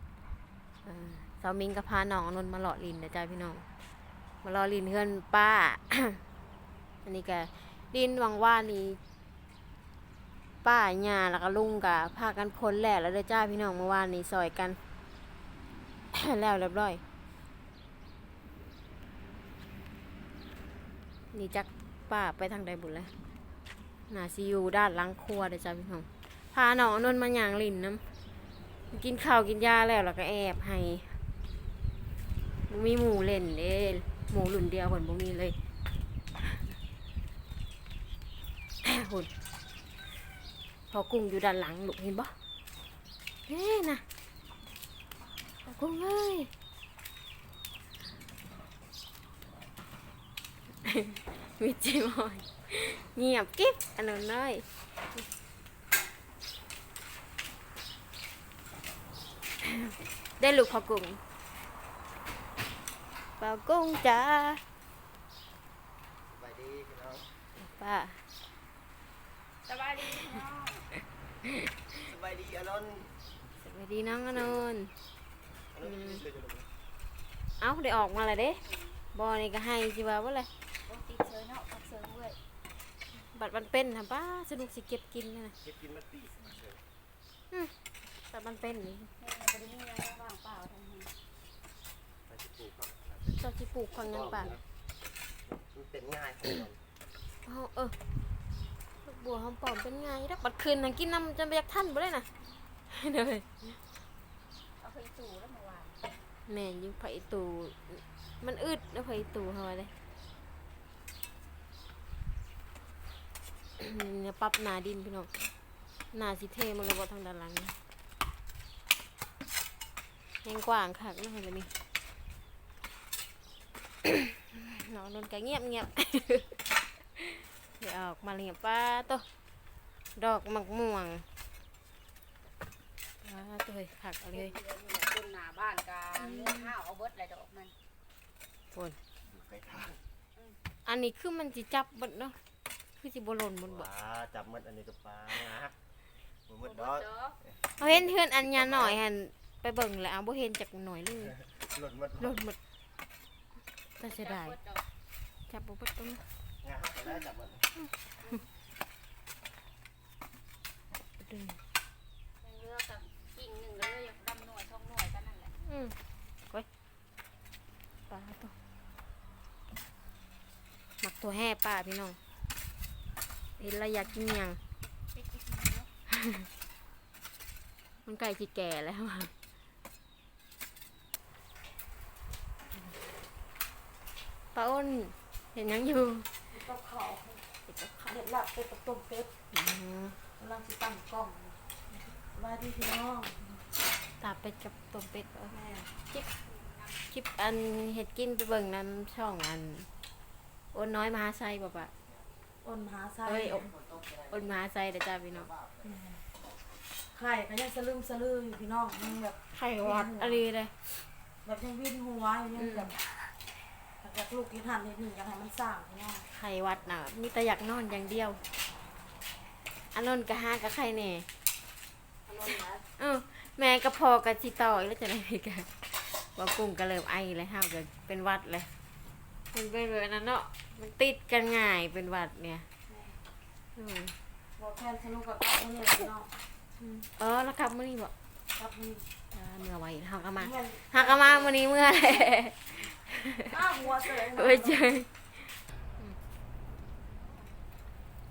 เสาวมิงกับพาน้องนนมาหล่อลินนะจ้าพี่น้อง มาหล่อลินเพื่อนป้า อันนี้ก็ลินหวังว่านี่ป้าญาแล้วก็ลุงกับพากันคนแหละแล้วเด้อจ้าพี่น้องเมื่อวานนี้ซอยกัน แล้วเรียบร้อย นี่จักป้าไปทางใดบุญแล้ว น่าซิอยู่ด้านล้างครัวเด้จ้าพี่น้องพาน้องนนมาหยางลินน้ำกินข้าวกินยาแล้วแล้วก็แอบให้บ่มีหมูเล่นเด้หมูหลุนเดียวผลบ่มีเลยหุ่นพอกุ้งอยู่ด้านหลังลูกเห็นบ่เฮ้น่ะพอกุ้งเอ้ยมิจิมอย เงียบกิ๊บอันนั้นเลยได้ลูกพอกุ้งปลากุ้งจ้าสบายดีพี่น้องป้าสบายดีพี่น้องสบายดีอารอนสวัสดีน้องอนนท์อารอนนี่เคยจะลงเอ้าได้ออกมาเลยเด้บอนี่ก็ให้จิว่าว่าเลยโอ้ติดเชื้อเนาะพักเชื้อด้วย บัดมันเป็นทำป้าสนุกสิเก็บกินนะนะเก็บกินมาปีมาเฉยบัดมันเป็นนี่แม่ก็ได้มีอะไรว่างเปล่าทำให้ไปที่ปลูกครับเจ้าที่ปลูกฟังยังป่ามันเป็นง่ายของมันเอาเออลูกบัวหอมปลอมเป็นไงรักบัดคืนนังกินน้ำจนไปยักท่านบ่ได้น่ะเด้อเอาไปสู่แล้วเมื่อวานแม่นอยิ่งไผตูมันอึดแล้วไผตูเฮาว่าเลย เนี่ยปรับหนาดินพี่น้องหนาสิเทมันเลยบ่ทางด้านหลังนี่แหงกว้างคักเนาะเห็นบ่นี่น้องนนท์ก็เงียบเงียบเดี๋ยวออกมาเลี้ยงปลาตัวดอกมักม่วงปลาตัวเฮ้ยคักเอาเลยต้นหน้าบ้านกาเนื้อข้าวเอาเบิดอะไรดอกมันฝนอยู่ใกล้ทางอันนี้คือมันสิจับเบดเนาะ คือสิบ่หล่นบนบ่ว้าจับมันอันนี้กับปลานะมันมืดดดอกอกเอาเห็นเฮือนอันยาหน่อยหั่นไปเบิ่งแล้วเอาบ่เห็นจักหน่อยเลยหล่นมืดหล่นหมดแต่เสียดายดอกจับบ่เบิดต้นงาไปแล้วจับมันดึงเลือกกับกิ่งหนึ่งแล้วอยากดำหน่วยช่องหน่วยกันนั่นแหละอืมโอ้ยปลาตัวหมักตัวแห่ป้าพี่น้อง เห็นแล้วอยากกินหยังไปกินเนาะมันใกล้สิแก่แล้วอะป้าอ้นเห็นหยังอยู่กับเขาเห็นกับข้าวเด็ดหลับเป็ดกับต้มเป็ดอืมกำลังสิตั้งกล้องสบายดีพี่น้องตาเป็ดกับต้มเป็ดเอาแม่คลิปคลิปอันเห็ดกินไปเบิ่งน้ำช่องอันโอนน้อยมหาไซบ่ปะ อ้นมหาไซเอ้ยโอโอนมหาไซเด้อจ้าพี่น้องไข่ก็ยังสลืมสลืออยู่พี่น้องยังแบบ ไข่วัดอะไรเลยแบบยังวินหัวอยู่ยังแบบอยากลูกกินหันนิดหนึ่งอยากให้มันสร้างพี่น้องไข่วัดน่ะมีแต่อยากนอนอย่างเดียวอันนนท์กะหากับไข่แน่อร่อยนะเออแม่ก็พอกับสิต่อยแล้วจะได้พี่กันว่ากุ้งก็เริ่มไอเลยห้าวก็เป็นหวัดเลย มันเป็นแบบนั้นเนาะ มันติดกันง่ายเป็นหวัดเนี่ยอืมบอกแทนสนุกกับกับมือพี่น้องเออแล้วกลับมื้อนี้บ่กับมืออ่าเมื่อไหวเฮาก็มาเงินเฮาก็มามื้อนี้เมื่อไหร่อ้าวหัวเสยเอ้ยเจย